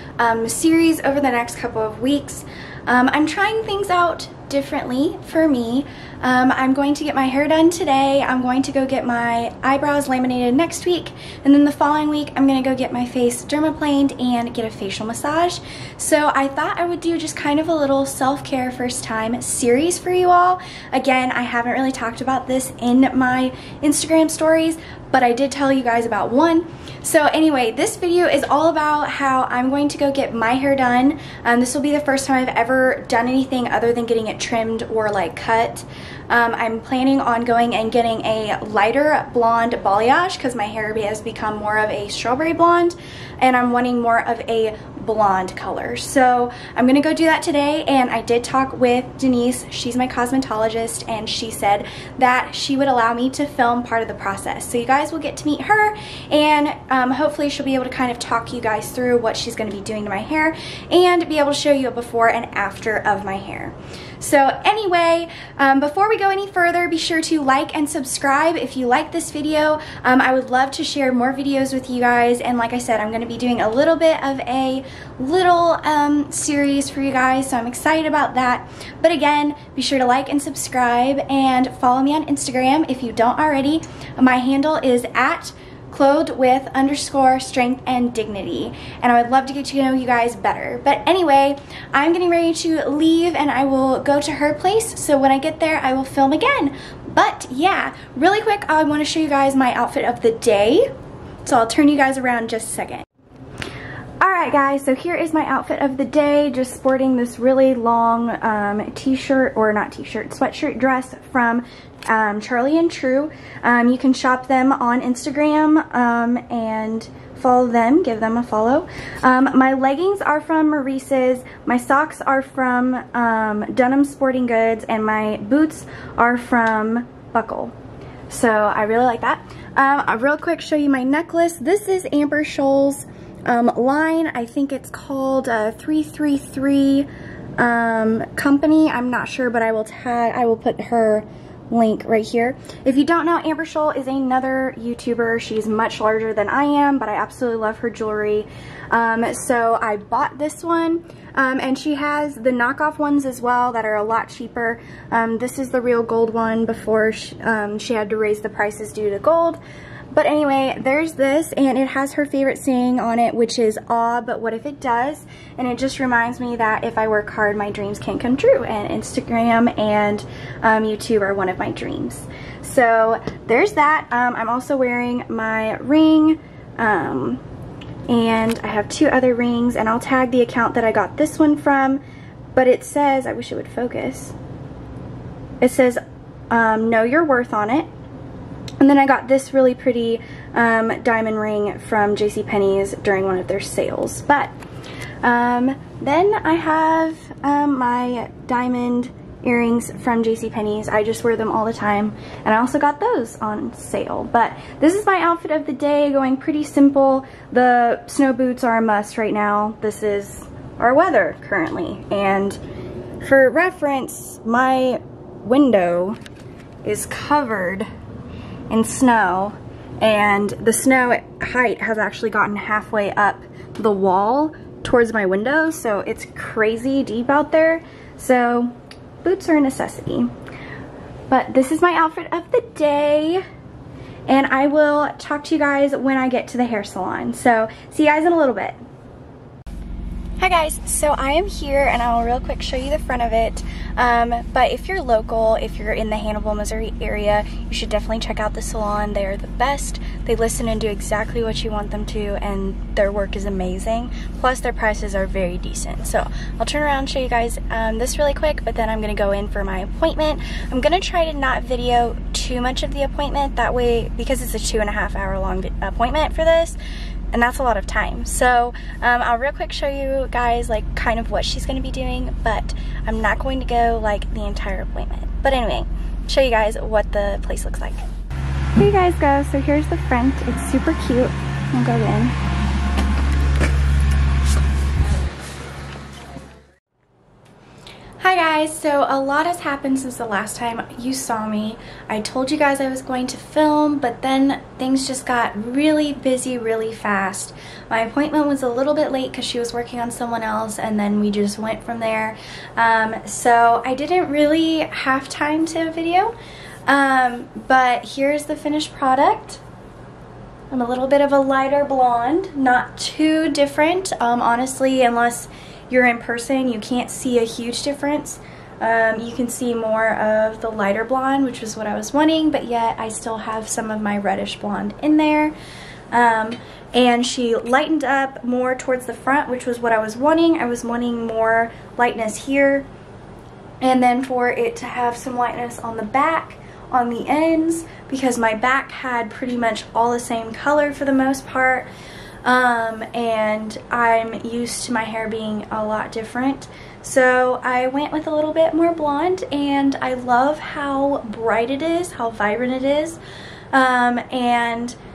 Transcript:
um, series over the next couple of weeks. Um, I'm trying things out differently for me. Um, I'm going to get my hair done today. I'm going to go get my eyebrows laminated next week. And then the following week, I'm going to go get my face dermaplaned and get a facial massage. So I thought I would do just kind of a little self-care first time series for you all. Again, I haven't really talked about this in my Instagram stories, but I did tell you guys about one. So anyway, this video is all about how I'm going to go get my hair done. Um, this will be the first time I've ever done anything other than getting it trimmed or like cut. Um, I'm planning on going and getting a lighter blonde balayage because my hair has become more of a strawberry blonde and I'm wanting more of a blonde color. So I'm gonna go do that today and I did talk with Denise, she's my cosmetologist and she said that she would allow me to film part of the process. So you guys will get to meet her and um, hopefully she'll be able to kind of talk you guys through what she's gonna be doing to my hair and be able to show you a before and after of my hair. So anyway, um, before we go any further, be sure to like and subscribe if you like this video. Um, I would love to share more videos with you guys. And like I said, I'm going to be doing a little bit of a little um, series for you guys. So I'm excited about that. But again, be sure to like and subscribe and follow me on Instagram if you don't already. My handle is at clothed with underscore strength and dignity. And I would love to get to know you guys better. But anyway, I'm getting ready to leave and I will go to her place. So when I get there, I will film again. But yeah, really quick, I want to show you guys my outfit of the day. So I'll turn you guys around just a second. Alright guys, so here is my outfit of the day, just sporting this really long um, t-shirt, or not t-shirt, sweatshirt dress from um, Charlie and True. Um, you can shop them on Instagram um, and follow them, give them a follow. Um, my leggings are from Maurice's, my socks are from um, Dunham Sporting Goods, and my boots are from Buckle. So I really like that. I'll real quick show you my necklace. This is Amber Scholl's um, line. I think it's called uh, 333 um, Company. I'm not sure, but I will tag, I will put her link right here. If you don't know, Amber Scholl is another YouTuber. She's much larger than I am, but I absolutely love her jewelry. Um, so I bought this one, um, and she has the knockoff ones as well that are a lot cheaper. Um, this is the real gold one before she, um, she had to raise the prices due to gold. But anyway, there's this, and it has her favorite saying on it, which is, aw, but what if it does? And it just reminds me that if I work hard, my dreams can come true. And Instagram and um, YouTube are one of my dreams. So there's that. Um, I'm also wearing my ring. Um, and I have two other rings, and I'll tag the account that I got this one from. But it says, I wish it would focus. It says, um, know your worth on it. And then I got this really pretty um, diamond ring from JCPenney's during one of their sales. But um, then I have um, my diamond earrings from JCPenney's. I just wear them all the time. And I also got those on sale. But this is my outfit of the day, going pretty simple. The snow boots are a must right now. This is our weather currently. And for reference, my window is covered in snow and the snow height has actually gotten halfway up the wall towards my window so it's crazy deep out there. So boots are a necessity. But this is my outfit of the day and I will talk to you guys when I get to the hair salon. So see you guys in a little bit Hi guys, so I am here and I will real quick show you the front of it. Um, but if you're local, if you're in the Hannibal, Missouri area, you should definitely check out the salon. They are the best. They listen and do exactly what you want them to and their work is amazing. Plus their prices are very decent. So I'll turn around and show you guys um, this really quick, but then I'm gonna go in for my appointment. I'm gonna try to not video too much of the appointment. That way, because it's a two and a half hour long appointment for this, and that's a lot of time. So um, I'll real quick show you guys like kind of what she's going to be doing, but I'm not going to go like the entire appointment. But anyway, show you guys what the place looks like. Here you guys go. So here's the front. It's super cute. I'll go in. Guys, so a lot has happened since the last time you saw me. I told you guys I was going to film, but then things just got really busy really fast. My appointment was a little bit late because she was working on someone else and then we just went from there. Um, so I didn't really have time to video, um, but here's the finished product. I'm a little bit of a lighter blonde, not too different, um, honestly, unless you're in person, you can't see a huge difference. Um, you can see more of the lighter blonde, which was what I was wanting, but yet I still have some of my reddish blonde in there. Um, and she lightened up more towards the front, which was what I was wanting. I was wanting more lightness here, and then for it to have some lightness on the back, on the ends, because my back had pretty much all the same color for the most part um, and I'm used to my hair being a lot different. So I went with a little bit more blonde and I love how bright it is, how vibrant it is. Um, and